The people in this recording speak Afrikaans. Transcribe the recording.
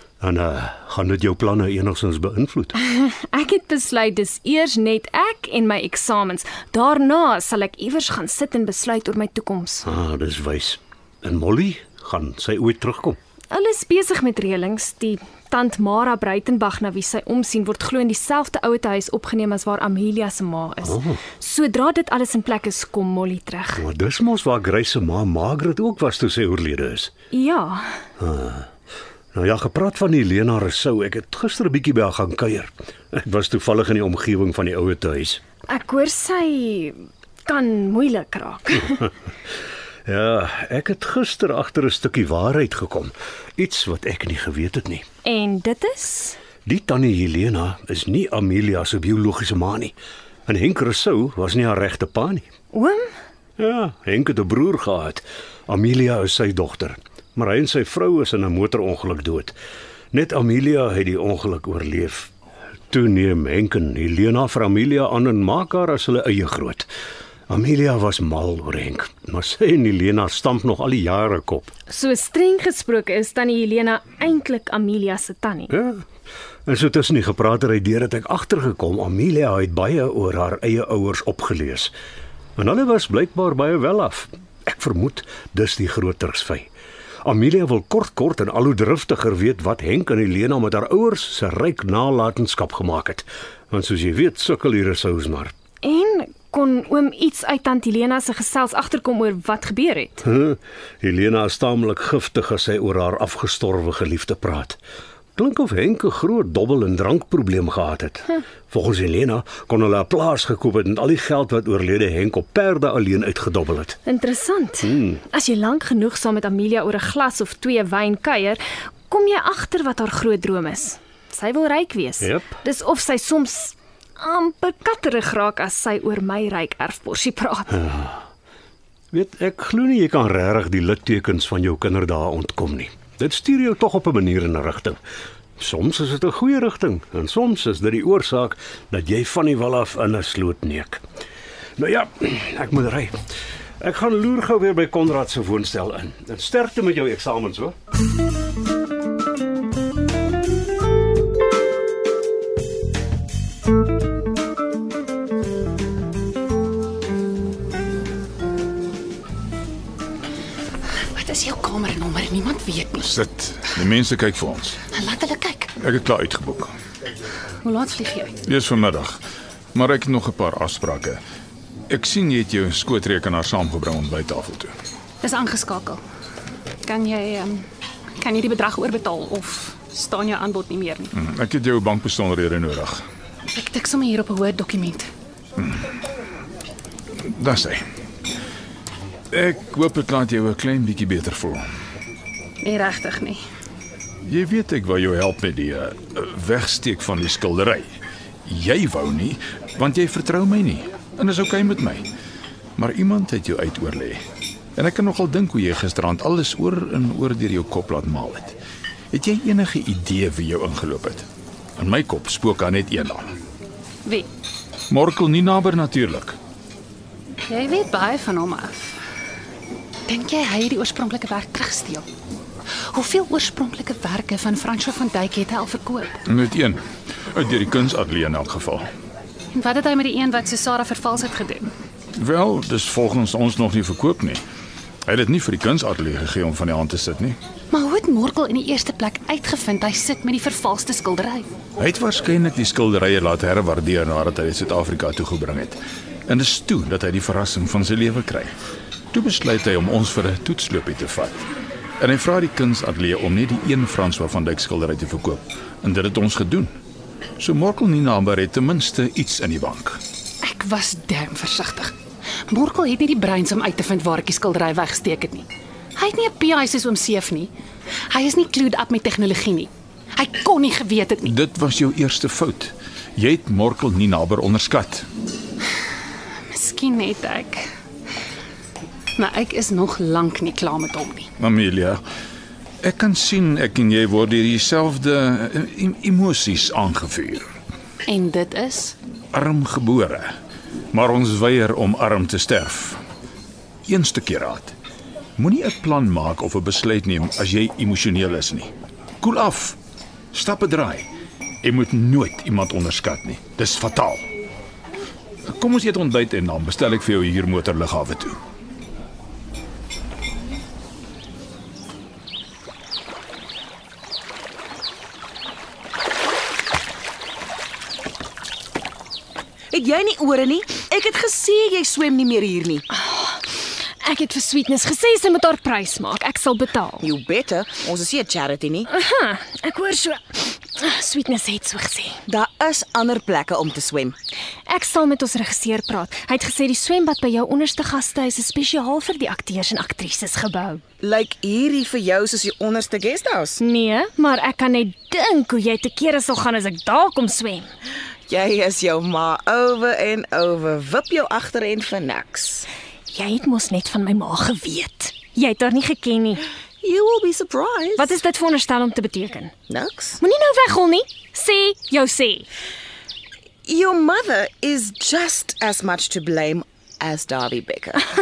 En uh, gaan dit jou planne enigstens beïnvloed? Ek het besluit dis eers net ek en my eksamens. Daarna sal ek iewers gaan sit en besluit oor my toekoms. Ah, dis wys. En Molly, gaan sy ooit terugkom? Hulle is besig met reëlings. Die tant Mara Breitenberg na wie sy omsien word glo in dieselfde ouete huis opgeneem as waar Amelia se ma is. Oh. Sodra dit alles in plek is, kom Molly terug. Maar dis mos waar Grace se ma Margaret ook was toe sy oorlede is. Ja, Nou ja, gepraat van Helena Rousseau, ek het gister 'n bietjie by haar gaan kuier. Ek was toevallig in die omgewing van die ouete huis. ek hoor sy kan moeilik raak. Ja, ek het gister agter 'n stukkie waarheid gekom. Iets wat ek nie geweet het nie. en dit is Die tannie Helena is nie Amelia se biologiese ma nie. En Henk Rousseau was nie haar regte pa nie. oom. Ja, Henk het 'n broer gehad. Amelia is sy dogter, maar hy en sy vrou is in 'n motorongeluk dood. Net Amelia het die ongeluk oorleef. Toe neem Henk en Helena vir Amelia aan en maak haar as hulle eie groot. Amelia was mal oor Henk, maar sy en Helena stamp nog al die jare kop. So streng gesproke is tannie Helena eintlik Amelia se tannie. Ja. En so tussen die gepraatery deur het ek agtergekom Amelia het baie oor haar eie ouers opgelees. En hulle was blykbaar baie wel af. Ek vermoed dis die groot truksvy. Amelia wil kort kort en al hoe driftiger weet wat Henk en Helena met haar ouers se ryk nalatenskap gemaak het. Want soos jy weet, sukkel hier sous maar. En kon oom iets uit tannie Helena se gesels agterkom oor wat gebeur het? Huh, Helena is taamlik giftig as sy oor haar afgestorwe geliefde praat. Klink of Henk 'n groot dobbel en drankprobleem gehad het. Hm. Volgens Helena kon hulle 'n plaas gekoop het en al die geld wat oorlede Henk op perde alleen uitgedobbel het. Interessant. Hmm. As jy lank genoeg saam met Amelia oor 'n glas of twee wyn kuier, kom jy agter wat haar groot droom is. Sy wil ryk wees. Jep. Dis of sy soms amper katterig raak as sy oor my ryk erfborsie praat. Weet, ek glo nie jy kan regtig die littekens van jou kinderdae ontkom nie. Dit stuur jou tog op 'n manier in 'n rigting. Soms is dit 'n goeie rigting en soms is dit die oorsaak dat jy van die wal af in 'n sloot neek. Nou ja, ek moet ry. Ek gaan loer gou weer by Konrad se woonstel in. En sterkte met jou eksamens, hoor. Weet nie. Sit. Die mense kyk vir ons. Laat hulle kyk. Ek het klaar uitgeboek. Hoe laat vlieg jy? Eers vanmiddag. Maar ek het nog 'n paar afsprake. Ek sien jy het jou skootrekenaar saamgebring om by tafel toe. Dis aangeskakel. Kan jy um, kan jy die bedrag oorbetaal of staan jou aanbod nie meer nie? Hm, Ek het jou bankbesonderhede nodig. Ek tik sommer hier op 'n Word dokument. Dis hy. Ek hoop dit laat jou 'n klein bietjie beter voel. Nie regtig nie. Jy weet ek wou jou help met die uh, wegsteek van die skildery. Jy wou nie, want jy vertrou my nie. En is oukei okay met my. Maar iemand het jou uitoorlê. En ek kan nogal dink hoe jy gisterand alles oor en oor deur jou kop laat maal het. Het jy enige idee wie jou ingeloop het? In my kop spook daar net een naam. Wie? Morkel nie naby natuurlik. Jy weet baie van hom af. Dink jy hy het die oorspronklike werk teruggesteel? Hoeveel oorspronklike werke van François van Dyk het hy al verkoop? Net een. Uit deur die kunsatelier in elk geval. En wat het hy met die een wat Susara vervals het gedoen? Wel, dis volgens ons nog nie verkoop nie. Hy het dit nie vir die kunsatelier gegee om van die hand te sit nie. Maar hoe het Morkel in die eerste plek uitgevind hy sit met die vervalste skildery? Hy het waarskynlik die skilderye laat herwaardeer nadat hy dit Suid-Afrika toe gebring het. En dis toe dat hy die verrassing van sy lewe kry. Toe besluit hy om ons vir 'n toetsloopie te vat. En hy vra die kunsatelier om net die een François van Dyk skildery te verkoop. En dit het ons gedoen. So Morkel nie naambaar het ten minste iets in die bank. Ek was damn versigtig. Morkel het nie die breins om uit te vind waar ek die skildery weggesteek het nie. Hy het nie 'n PI soos oom Seef nie. Hy is nie clued up met tegnologie nie. Hy kon nie geweet het nie. Dit was jou eerste fout. Jy het Morkel nie naby onderskat. Miskien net ek. Maar ek is nog lank nie klaar met hom nie. Amelia, ek kan sien ek en jy word deur dieselfde eh, em- emosies aangevuur. En dit is Arm gebore, maar ons weier om arm te sterf. Een stukkie raad. Moenie 'n plan maak of 'n besluit neem as jy emosioneel is nie. Koel af. Stappe draai. Jy moet nooit iemand onderskat nie. Dis fataal. Kom ons eet ontbyt en dan bestel ek vir jou hier motorlughawe toe. Het jy nie ore nie? Ek het gesê jy swem nie meer hier nie. Ek het vir Sweetness gesê sy moet haar prys maak. Ek sal betaal. You better. Ons is nie 'n charity nie. Aha, ek hoor so. Sweetness het so gesê. Daar is ander plekke om te swem. Ek sal met ons regisseur praat. Hy het gesê die swembad by jou onderste gastehuis is spesiaal vir die akteurs en aktrises gebou. Lyk hierdie vir jou soos die onderste guesthouse? Nee, maar ek kan net dink hoe jy te kere sal gaan as ek daar kom swem. Jy is jou ma over en over. Wip jou agterend vir niks. Jy het mos net van my ma geweet. Jy het haar nie geken nie. You will be surprised. Wat is dit veronderstel om te beteken? Niks. Moenie nou weghol nie. Sê jou sê. Your mother is just as much to blame as Darby Becker.